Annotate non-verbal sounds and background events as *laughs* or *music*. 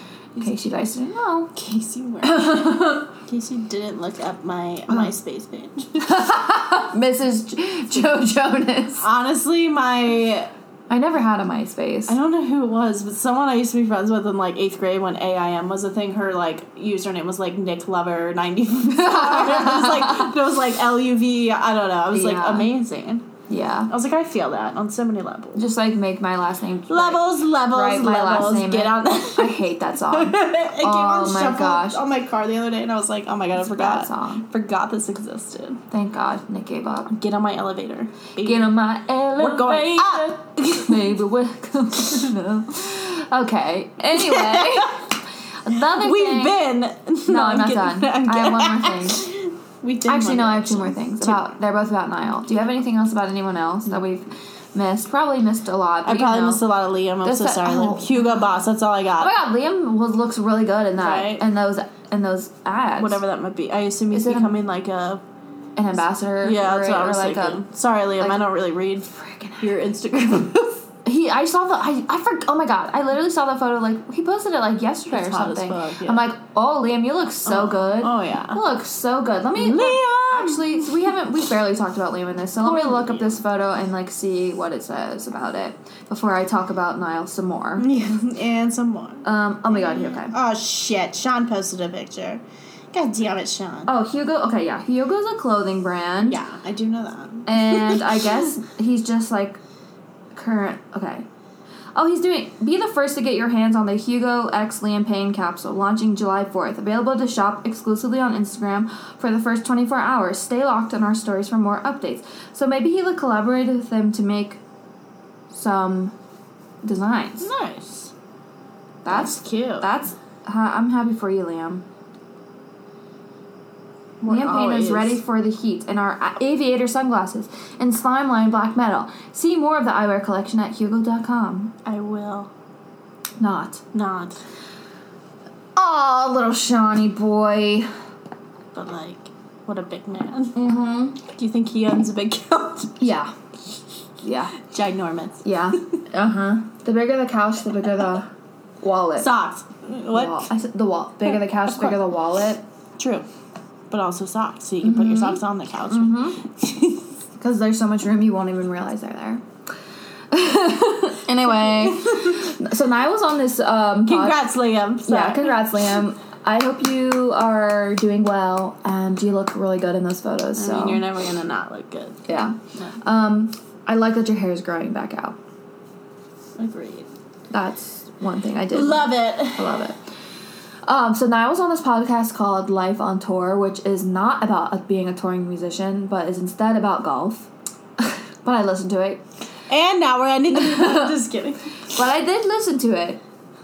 In case you guys didn't know. Casey *laughs* were. Casey didn't look up my Uh-huh. MySpace page. *laughs* Mrs. J- Joe *laughs* Jonas. Honestly, my I never had a MySpace. I don't know who it was, but someone I used to be friends with in like eighth grade when AIM was a thing. Her like username was like Nick Lover *laughs* ninety. it was like it was like L U V. I don't know. I was Yeah. like amazing. Yeah. I was like, I feel that on so many levels. Just like make my last name. Levels, levels, Right, my levels. last name. Get on. I hate that *laughs* *laughs* song. it came Oh on my shuffle gosh. on my car the other day, and I was like, oh my god, It's I a bad forgot. song. Forgot this existed. Thank God Nick gave up. Get on my elevator. baby. Get on my elevator. We're going *laughs* up. Maybe we're coming up. Okay. *laughs* Anyway. Another *laughs* We've thing. been. No, *laughs* I'm, not kidding. *laughs* done. I'm i have one more kidding. thing. we did. *laughs* Actually, one no, I more. have two more things. About they're both about Niall. Do you have anything else about anyone else that we've missed? Probably missed a lot. I but you probably know. missed a lot of Liam. I'm This so fe- sorry. oh. Hugo Boss. That's all I Oh got. my God, Liam was, looks really good in that Right. and those and those ads. Whatever that might be. I assume he's Is it a- becoming like a. an ambassador. Yeah, for that's it, what I or was like thinking. sorry, Liam. like I a- don't really read a freaking. your Instagram. *laughs* He, I saw the, I, I forgot. Oh my god, I literally saw the photo. Like he posted it like yesterday It's or hot as something. fuck, yeah. I'm like, oh Liam, you look so good. oh yeah. *laughs* You look so good. Let me Liam! Actually, we haven't. We barely talked about Liam in this, so let me Poor look up Liam. this photo and like see what it says about it before I talk about Niall some more. Yeah, and some more. Um. Oh my god. you Okay. Oh shit! Sean posted a picture. God damn it, Sean. Oh, Hugo. Okay, yeah. Hugo's a clothing brand. Yeah, I do know that. And I guess he's just like current. Okay. Oh, he's doing. Be the first to get your hands on the Hugo X Lampagne capsule, launching July 4th. Available to shop exclusively on Instagram for the first 24 hours. Stay locked on our stories for more updates. So maybe he like, collaborated with them to make some designs. Nice. That's cute. that's. ha- I'm happy for you, Liam. We're Liam Payne always- is ready for the heat in our a- aviator sunglasses and slime line black metal. See more of the eyewear collection at Hugo.com. I will Not. not, Aw, little Shawnee boy. but like, what a big man. Mm-hmm. Do you think he owns a big *laughs* couch? Yeah. Yeah. Ginormous. *laughs* Yeah. uh-huh. The bigger the couch, the bigger the wallet. Socks. The What? wall- I said the wall. Bigger the couch, the bigger the wallet. True. But also socks, so you can put Mm-hmm. your socks on the couch. Because there's so much room, you won't even realize they're there. *laughs* anyway, so Niall was on this *laughs* um, pod- Congrats, Liam. Sorry. Yeah, congrats, Liam. I hope you are doing well, and you look really good in those photos. I So mean, you're never gonna not look good. yeah, um, I like that your hair is growing back out. Agreed. That's one thing I did. Love it. *laughs* I love it. Um, so Niall was on this podcast called Life on Tour, which is not about being a touring musician, but is instead about golf. *laughs* but I listened to it. And now we're *laughs* ending. The- *laughs* Just kidding. But I did listen to it.